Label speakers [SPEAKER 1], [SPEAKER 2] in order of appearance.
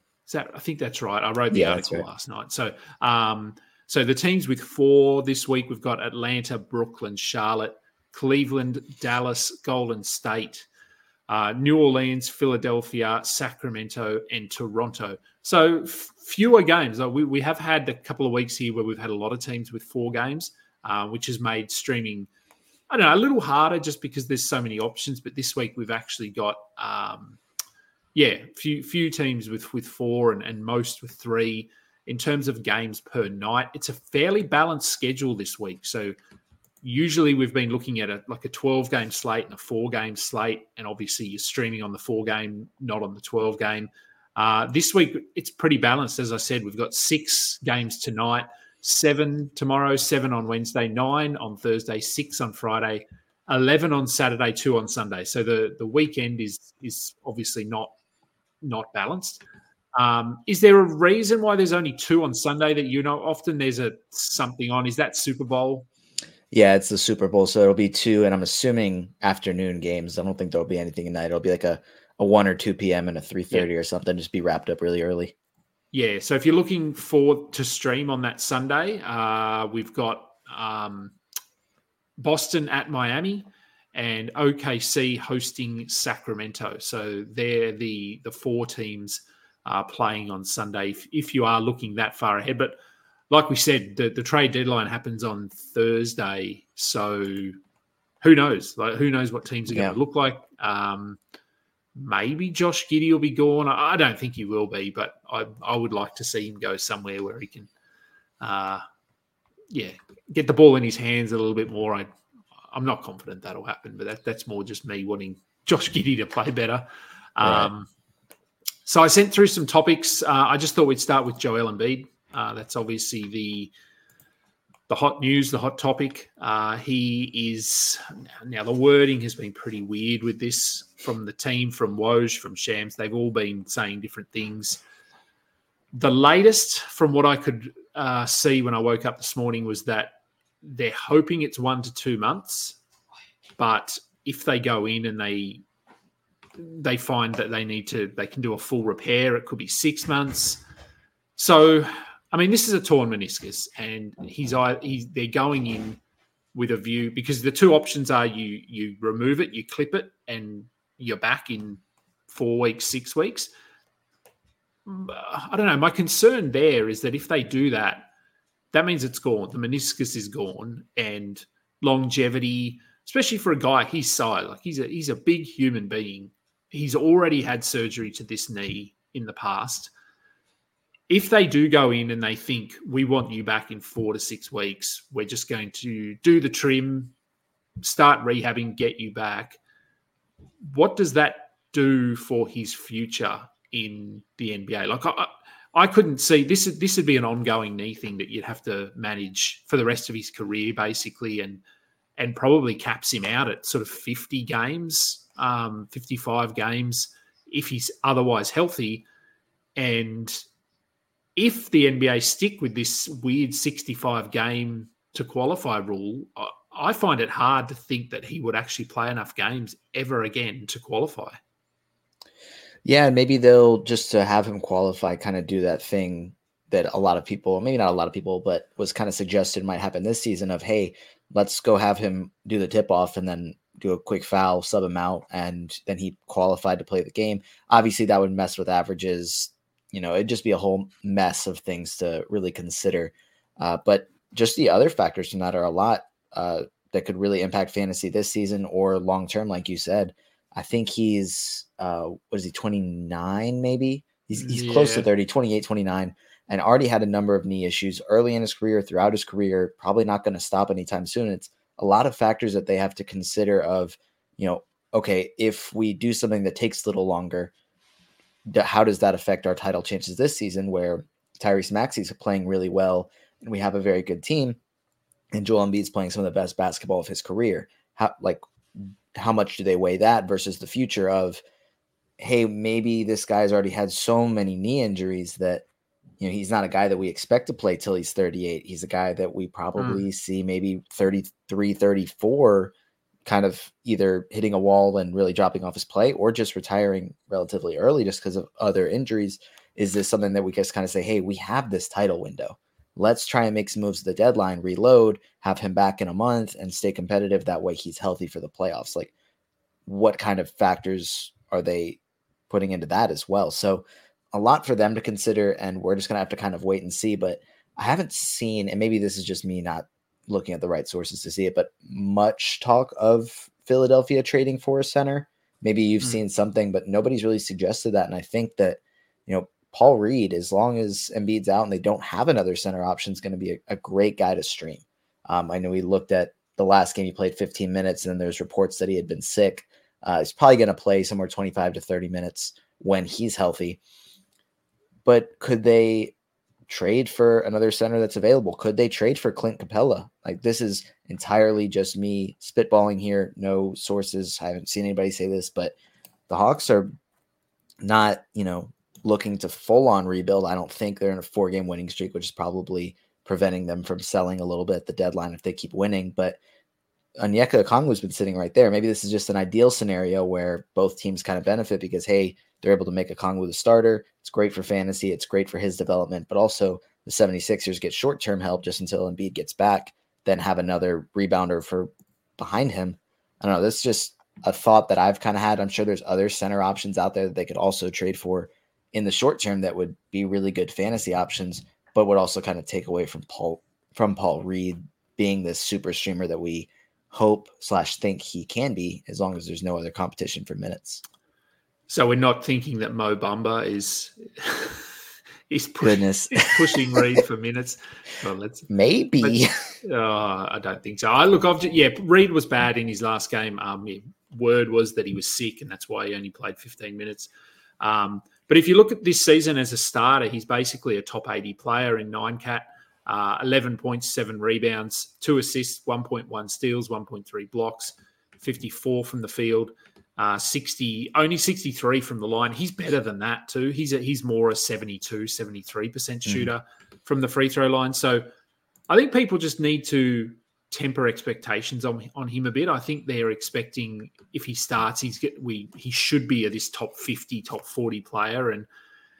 [SPEAKER 1] is that, I think that's right. I wrote the
[SPEAKER 2] Yeah,
[SPEAKER 1] article
[SPEAKER 2] right.
[SPEAKER 1] last night. So, um, so the teams with four this week we've got Atlanta, Brooklyn, Charlotte, Cleveland, Dallas, Golden State, uh, New Orleans, Philadelphia, Sacramento, and Toronto. So f- fewer games. Uh, We, we have had a couple of weeks here where we've had a lot of teams with four games, uh, which has made streaming, I don't know, a little harder just because there's so many options. But this week we've actually got, um, yeah, few few teams with with four and, and most with three. In terms of games per night, it's a fairly balanced schedule this week. So usually we've been looking at a like a 12 game slate and a four game slate and obviously you're streaming on the four game not on the 12 game uh, this week it's pretty balanced. As i said we've got six games tonight. Seven tomorrow seven on wednesday nine on thursday six on friday 11 on saturday two on sunday. So the the weekend is is obviously not not balanced. Um, is there a reason why there's only two on sunday that you know often there's a something on. Is that super bowl
[SPEAKER 2] Yeah, it's the Super Bowl, so it'll be two, and I'm assuming afternoon games. I don't think there'll be anything at night. It'll be like a, a one or two p.m. and a three thirty or something. Just be wrapped up really early.
[SPEAKER 1] Yeah, so if you're looking for to stream on that Sunday, uh, we've got um, Boston at Miami and OKC hosting Sacramento. So they're the the four teams uh, playing on Sunday. If, if you are looking that far ahead, but like we said, the, the trade deadline happens on Thursday, so who knows? Like who knows what teams are going to look like? Um, maybe Josh Giddey will be gone. I I don't think he will be, but I, I would like to see him go somewhere where he can, uh, yeah, get the ball in his hands a little bit more. I, I'm not confident that'll happen, but that, that's more just me wanting Josh Giddey to play better.
[SPEAKER 2] Right.
[SPEAKER 1] Um, so I sent through some topics. Uh, I just thought we'd start with Joel Embiid. Uh, that's obviously the the hot news, the hot topic. Uh, he is now the wording has been pretty weird with this from the team, from Woj, from Shams. They've all been saying different things. The latest, from what I could uh, see when I woke up this morning, was that they're hoping it's one to two months, but if they go in and they they find that they need to they can do a full repair, it could be six months. So I mean, this is a torn meniscus, and he's he's they're going in with a view because the two options are you you remove it, you clip it, and you're back in four weeks, six weeks. Mm. Uh, I don't know. My concern there is that if they do that, that means it's gone. The meniscus is gone, and longevity, especially for a guy his size, like he's a he's a big human being. He's already had surgery to this knee in the past if they do go in and they think we want you back in four to six weeks, we're just going to do the trim, start rehabbing, get you back. What does that do for his future in the NBA? Like I, I couldn't see this. This would be an ongoing knee thing that you'd have to manage for the rest of his career, basically, and and probably caps him out at sort of fifty games, um, fifty-five games if he's otherwise healthy, and if the NBA stick with this weird 65 game to qualify rule, I- find it hard to think that he would actually play enough games ever again to qualify.
[SPEAKER 2] Yeah, maybe they'll just to have him qualify, kind of do that thing that a lot of people, maybe not a lot of people, but was kind of suggested might happen this season of, hey, let's go have him do the tip off and then do a quick foul, sub him out, and then he qualified to play the game. Obviously, that would mess with averages. You know, it'd just be a whole mess of things to really consider. Uh, but just the other factors from that are a lot uh, that could really impact fantasy this season or long term, like you said. I think he's uh what is he 29 maybe? He's he's close to 30, 28, 29 and already had a number of knee issues early in his career, throughout his career, probably not going to stop anytime soon. It's a lot of factors that they have to consider of, you know, okay, if we do something that takes a little longer, how does that affect our title chances this season where Tyrese Maxey's playing really well and we have a very good team? and Joel Embiid's playing some of the best basketball of his career. How like how much do they weigh that versus the future of hey, maybe this guy's already had so many knee injuries that you know he's not a guy that we expect to play till he's 38. He's a guy that we probably mm. see maybe 33, 34 kind of either hitting a wall and really dropping off his play or just retiring relatively early just because of other injuries. Is this something that we just kind of say, hey, we have this title window? Let's try and make some moves at the deadline, reload, have him back in a month, and stay competitive. That way, he's healthy for the playoffs. Like, what kind of factors are they putting into that as well? So, a lot for them to consider, and we're just going to have to kind of wait and see. But I haven't seen, and maybe this is just me not looking at the right sources to see it, but much talk of Philadelphia trading for a center. Maybe you've mm. seen something, but nobody's really suggested that. And I think that, you know, Paul Reed, as long as Embiid's out and they don't have another center option, is going to be a, a, great guy to stream. Um, I know we looked at the last game he played 15 minutes, and then there's reports that he had been sick. Uh, he's probably going to play somewhere 25 to 30 minutes when he's healthy. But could they trade for another center that's available? Could they trade for Clint Capela? Like this is entirely just me spitballing here, no sources. I haven't seen anybody say this, but the Hawks are not, you know, looking to full on rebuild. I don't think they're in a four game winning streak, which is probably preventing them from selling a little bit at the deadline if they keep winning. But Onyeka Okongwu's been sitting right there. Maybe this is just an ideal scenario where both teams kind of benefit because hey, they're able to make Okongwu the starter. It's great for fantasy. It's great for his development, but also the 76ers get short term help just until Embiid gets back, then have another rebounder for behind him. I don't know. That's just a thought that I've kind of had. I'm sure there's other center options out there that they could also trade for in the short term that would be really good fantasy options, but would also kind of take away from Paul from Paul Reed being this super streamer that we hope slash think he can be as long as there's no other competition for minutes.
[SPEAKER 1] So we're not thinking that Mo Bamba is is, push, is pushing Reed for minutes.
[SPEAKER 2] Well, let's maybe.
[SPEAKER 1] uh, I don't think so. I look, I've yeah, Reed was bad in his last game. Um, yeah, word was that he was sick, and that's why he only played 15 minutes. Um, but if you look at this season as a starter, he's basically a top 80 player in nine cat. Uh, 11 points, seven rebounds, two assists, 1.1 steals, 1.3 blocks, 54 from the field uh, 60, only 63 from the line. He's better than that too. He's a, he's more a 72, 73% mm. shooter mm. from the free throw line. So I think people just need to temper expectations on, on him a bit. I think they're expecting if he starts, he's get, we he should be a this top 50, top 40 player. And